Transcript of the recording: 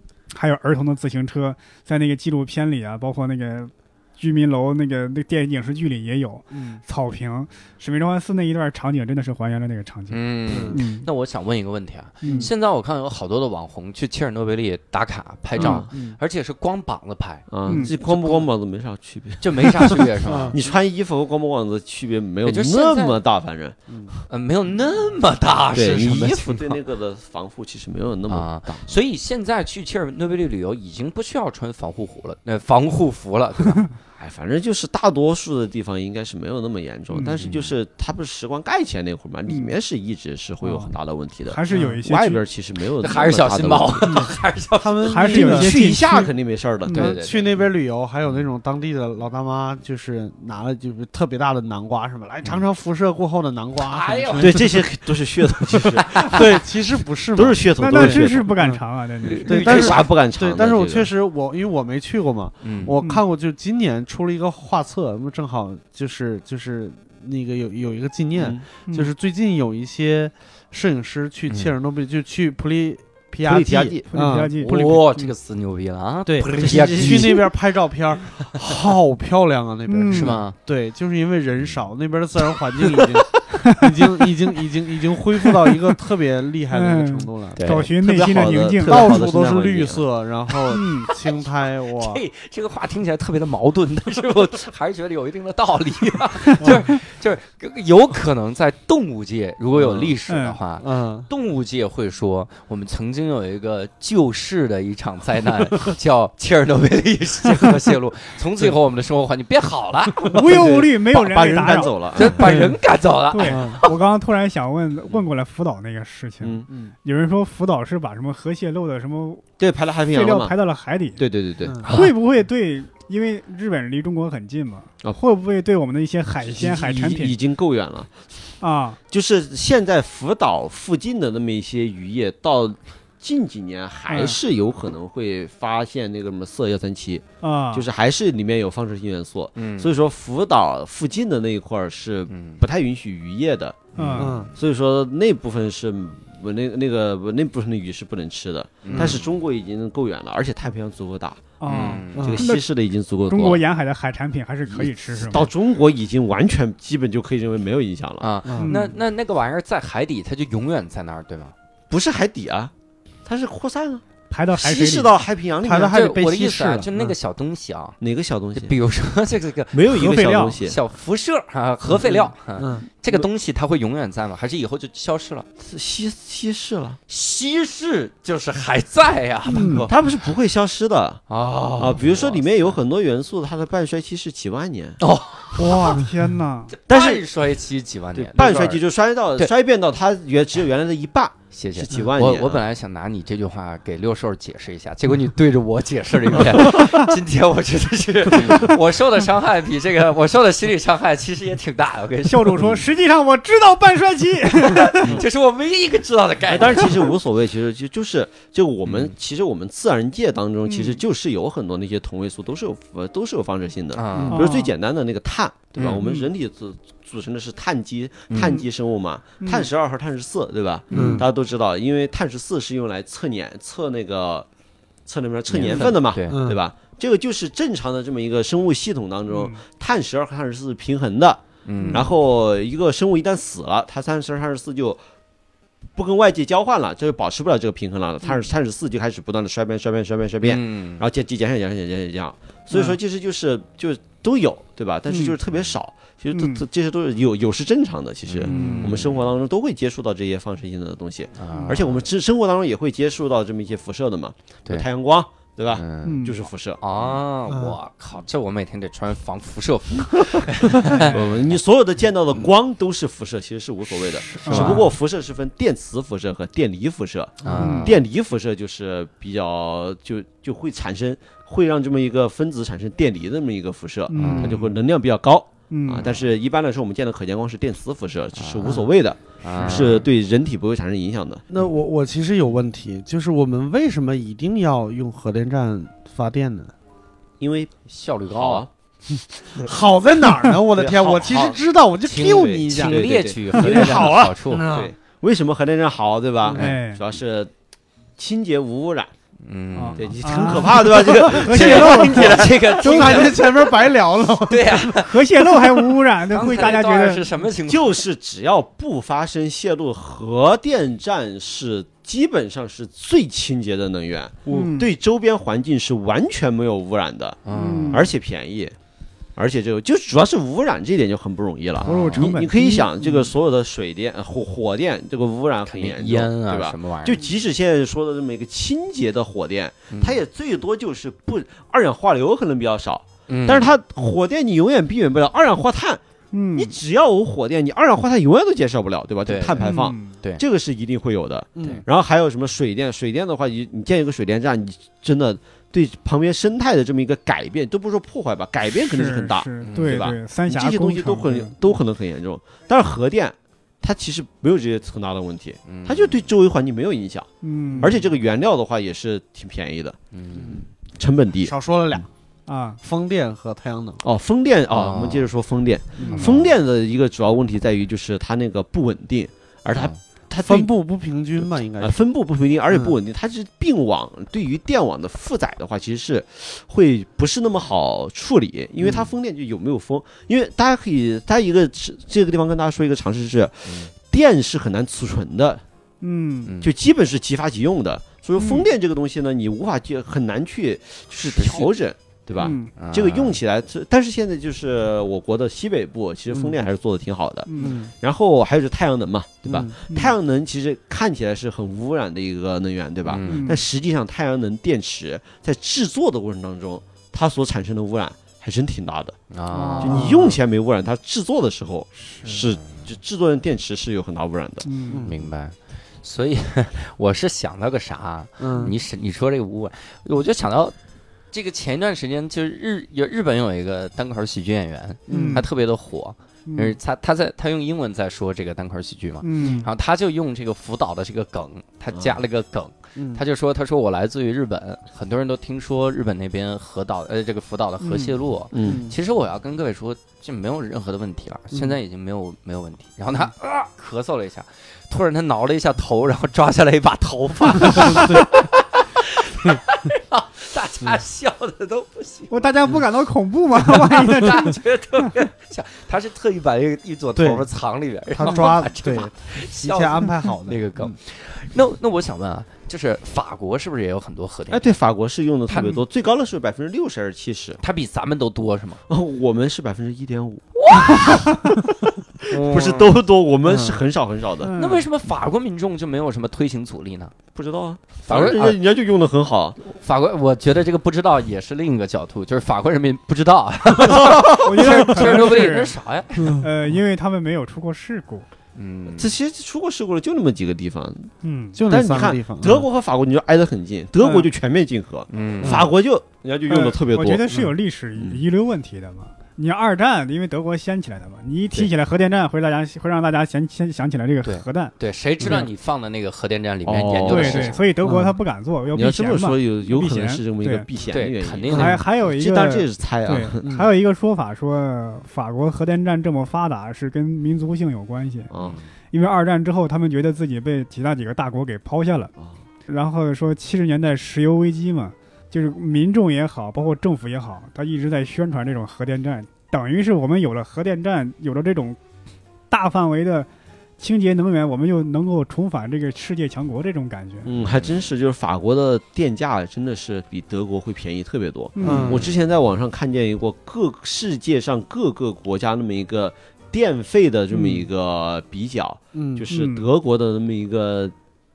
还有儿童的自行车，在那个纪录片里啊，包括那个居民楼那个那电影视剧里也有嗯草坪，《使命召唤四》那一段场景真的是还原了那个场景。嗯。嗯那我想问一个问题啊，嗯现在我看有好多的网红去切尔诺贝利打卡拍照，嗯而且是光膀子拍，啊嗯，这光不光膀子没啥区别，这没啥区别是啊 吧？你穿衣服和光不光膀子区别没有也就现在那么大，反正嗯呃，没有那么啊大，对是什你么衣服情对况？那个的防护其实没有那么大。所以现在去切尔诺贝利旅游已经不需要穿防护服了，那、防护服 了，对吧？哎，反正就是大多数的地方应该是没有那么严重嗯，但是就是它不是石棺盖起来那会儿嘛，里嗯面是一直是会有很大的问题的，还是有一些外区边其实没有那么还是小心吧大的问，嗯 还是小心。他们 还是有一题。些去一禁下区肯定没事儿的，嗯对对嗯对，去那边旅游，还有那种当地的老大妈，就是拿了就是特别大的南瓜什么，来尝尝辐射过后的南瓜。哎呦，对，这些都是噱头，其 实对，其实不是嘛，都是噱头，那都那是真噱头。是不敢尝啊！那是对绿但这是啥啥不敢尝对的。，但是我这个确实我因为我没去过嘛，嗯，我看过，就今年出了一个画册，那么正好就是就是那个有有一个纪念，嗯就是最近有一些摄影师去切尔诺贝，就去普利皮亚普利皮亚季普利皮亚季嗯季普利皮哇、这个词牛逼了啊！对，普利皮亚季去那边拍照片儿，好漂亮啊！那边嗯是吗？对，就是因为人少，那边的自然环境已经已经已经已经已经恢复到一个特别厉害的一个程度了，嗯对找寻内心宁静特。别好到的处都是绿特别色，然后嗯，轻拍，哇，这这个话听起来特别的矛盾，但是我还是觉得有一定的道理、啊，就是就是有可能在动物界如果有历史的话。嗯，动物界会说，我们曾经有一个救世的一场灾 难，叫切尔诺贝利事件和泄 露。从此以后，我们的生活环境变好了，无忧无虑，没有人把来人打赶扰。走 了。就 把人赶走了。 对，嗯我刚刚突然想问问过来福岛那个事情，嗯，嗯有人说福岛是把什么核泄漏的什么对，排到太平废洋了料嘛？排到了海底，对对对对，嗯 会不会对？因为日本离中国很近嘛，啊会不会对我们的一些海鲜、已海产已已品经够远了。啊，就是现在福岛附近的那么一些渔业，到近几年嗯还是有可能会发现那个什么色叶三七，啊，就是还是里面有放射性元素。嗯所以说福岛附近的那一块儿是嗯不太允许渔业的，嗯，嗯所以说那部分是我那那个我那部分的鱼是不能吃的。嗯但是中国已经够远了，而且太平洋足够大，啊，嗯这个稀释的已经足够中国多了。沿海的海产品还是可以吃，是吗？到中国已经完全基本就可以认为没有影响了，啊，嗯那那那个玩意儿在海底，它就永远在那儿，对吗？不是海底啊，它是扩散啊，排到海稀水释里，到海平洋里面排到啊。海里就被我的稀意思释啊，了，就那个小东西啊，哪个小东西？比如说这个这个没有一核个废小料东西，小辐射啊，核废料，啊嗯这个东西它会永远在吗？还是以后就消失了？稀稀释了，稀释就是还在呀，大嗯哥它们是不会消失的啊啊。比如说里面有很多元素，它的半衰期是几万年，嗯哇，天哪！但是衰期几万对年，，半衰期就衰到对衰变到它原只有原来的一半，谢谢是。几万我年啊。我本来想拿你这句话给六兽解释一下，结果你对着我解释了一遍。 今天我真的是，我受的伤害比这个我受的心理伤害其实也挺大的。我跟你说，教主说，实际上我知道半 衰期，这是我唯一一个知道的概哎，念。但是其实无所谓，其实就就是就我们、嗯其实我们自然界当中，其实嗯就是有很多那些同位素都是有呃都是有放射性的，啊比嗯如最简单的那个碳，对吧？嗯我们人体组组成的是碳基嗯碳基生物嘛，嗯碳十二和碳十四，对吧？嗯大家都知道，因为碳十四是用来测年测那个测那边测年份份的嘛，对嗯对吧？这个就是正常的这么一个生物系统当中，嗯碳十二和碳十四是平衡的，嗯然后一个生物一旦死了，它三十二、三十四就不跟外界交换了，就是保持不了这个平衡了。它是三十四就开始不断的衰变、衰变、衰变、衰变，嗯然后减减减少、减少、减少、减少。所以说，其实就是就都有，对吧？但是嗯就是特别少，其实嗯这这些都是有有是正常的。其实嗯我们生活当中都会接触到这些放射性的东西，啊而且我们生生活当中也会接触到这么一些辐射的嘛，对太阳光，对吧？嗯嗯，就是辐射，啊，嗯我靠，这我每天得穿防辐射服，哎呃你所有的见到的光都是辐射，其实是无所谓的。吧只不过辐射是分电磁辐射和电离辐射，嗯啊电离辐射就是比较就就会产生会让这么一个分子产生电离的这么一个辐射，嗯它啊就会能量比较高嗯啊。但是一般来说，我们见的可见光是电磁辐射，是无所谓的，啊是对人体不会产生影响的。那我我其实有问题，就是我们为什么一定要用核电站发电呢？因为效率高好啊啊，，好在哪儿呢？我的天，好我其好实知道，我就轻 Q 微你一下请。对对列对嗯举核电站好的啊好处。对，为什么核电站好，对吧？哎主要是清洁无污染，嗯，对，啊很可怕，对 吧？这个 核泄漏，听起来这个都感觉前面白聊了。对呀，啊 核泄漏还无污 染，那刚会才大家那觉段得是什么情况？就是只要不发生泄露，核电站是基本上是最清洁的能源，嗯对周边环境是完全没有污染的，嗯嗯而且便宜，而且这个就主要是无染这一点就很不容易了。啊投入成你本你可以低嗯想，这个所有的水电、呃火火电，这个污染很严重，烟对啊吧什？么玩意儿，就即使现在说的这么一个清洁的火电，嗯它也最多就是不二氧化硫可能比较少，嗯但是它火电你永远避免不了二氧化碳，嗯，你只要有火电，你二氧化碳永远都减少不了，对吧？这对个碳排放，嗯对这个是一定会有的。嗯哎然后还有什么水电？水电的话，你你建一个水电站，你真的对旁边生态的这么一个改变，都不是说破坏吧，改变肯定是很大。是嗯对对吧对，三你峡这些东西工都程很都可能很严重。但是核电，它其实没有这些很大的问题，嗯它就对周围环境没有影响，嗯，而且这个原料的话也是挺便宜的，嗯成本低。少说了俩，啊，风电和太阳能。哦，风电哦哦，我们接着说风电。嗯嗯风电的一个主要问题在于就是它那个不稳定，而它它对 分布不平均吧，应该啊，哎是。分布不平均，而且嗯不稳定。它是并网对于电网的负载的话，其实是会不是那么好处理，因嗯为它风电就有没有风，因为大家可以，大家一个这个地方跟大家说一个常识是，电是很难储存的，嗯，嗯就基本是即发即用的。所以说风电这个东西呢，你无法去很难去就是持续调整，对吧？嗯这个用啊起来，这但是现在就是我国的西北部，其实嗯风电还是做的挺好的。嗯，然后还有就是太阳能嘛，对吧？嗯？嗯太阳能其实看起来是很无污染的一个能源，对吧？嗯但实际上，太阳能电池在制作的过程当中，它所产生的污染还真挺大的。啊，就你用起来没污染，它制作的时候是就制作的电池是有很大污染的。嗯明白。所以我是想到个啥？啊嗯，你是你说这个污染，我就想到这个前一段时间，就是日有日本有一个单口喜剧演员，嗯他特别的火，嗯就是他他在他用英文在说这个单口喜剧嘛。嗯然后他就用这个福岛的这个梗，他加了个梗，嗯他就说：“他说我来自于日本，很多人都听说日本那边核岛，呃，这个福岛的核泄漏。嗯，其实我要跟各位说，这没有任何的问题了，嗯现在已经没有没有问题。然后他啊咳嗽了一下，突然他挠了一下头，然后抓下来一把头发，然后大家笑的都不行，我大家不感到恐 怖吗？万一在大家觉得特别像。他是特意把一个一撮头发对藏里边，然他后抓把对这把一笑切死安排好的那个梗。那那我想问啊，就是法国是不是也有很多核电哎，站？对，法国是用的特别多，最高的是百分之六十还是七十？它比咱们都多是吗？哦，我们是百分之一点五，哦嗯不是都多，我们是很少很少的。那为么什么法国民众就没有什么推行阻力呢？嗯不知道啊，法反国正嗯人人家人家就用的很好，法国，我觉得这个不知道也是另一个角度，就是法国人民不知 道，我觉 得可这说能不定这是是啥呀？呃，因为他们没有出过事故。嗯，这其实出过事故的就那么几个地方，嗯就那但是你三个地看方，德国和法国，你就挨得很近，德国就全面禁核，嗯法国就人家就用的特别多。哎呃我觉得是有历史嗯遗留问题的嘛。你二战，因为德国掀起来的嘛，你一提起来核电站，会大家会让大家先先想起来这对个核弹。对，谁知道嗯你放的那个核电站里面哦研究的对是对，啥？所以德国嗯他不敢做，要你避要这嫌么嘛说，。有有避可能嫌是这么一个对避嫌的对，原肯因。嗯定还的。还有一这个当然这也是猜啊 对，嗯还有一个说法说，法国核电站这么发达是跟民族性有关系，啊因为二战之后他们觉得自己被其他几个大国给抛下了，啊然后说七十年代石油危机嘛，就是民众也好，包括政府也好，他一直在宣传这种核电站，等于是我们有了核电站，有了这种大范围的清洁能源，我们又能够重返这个世界强国这种感觉。嗯，还真是，就是法国的电价真的是比德国会便宜特别多。嗯我之前在网上看见过各世界上各个国家那么一个电费的这么一个比较，嗯就是嗯德国的那么一个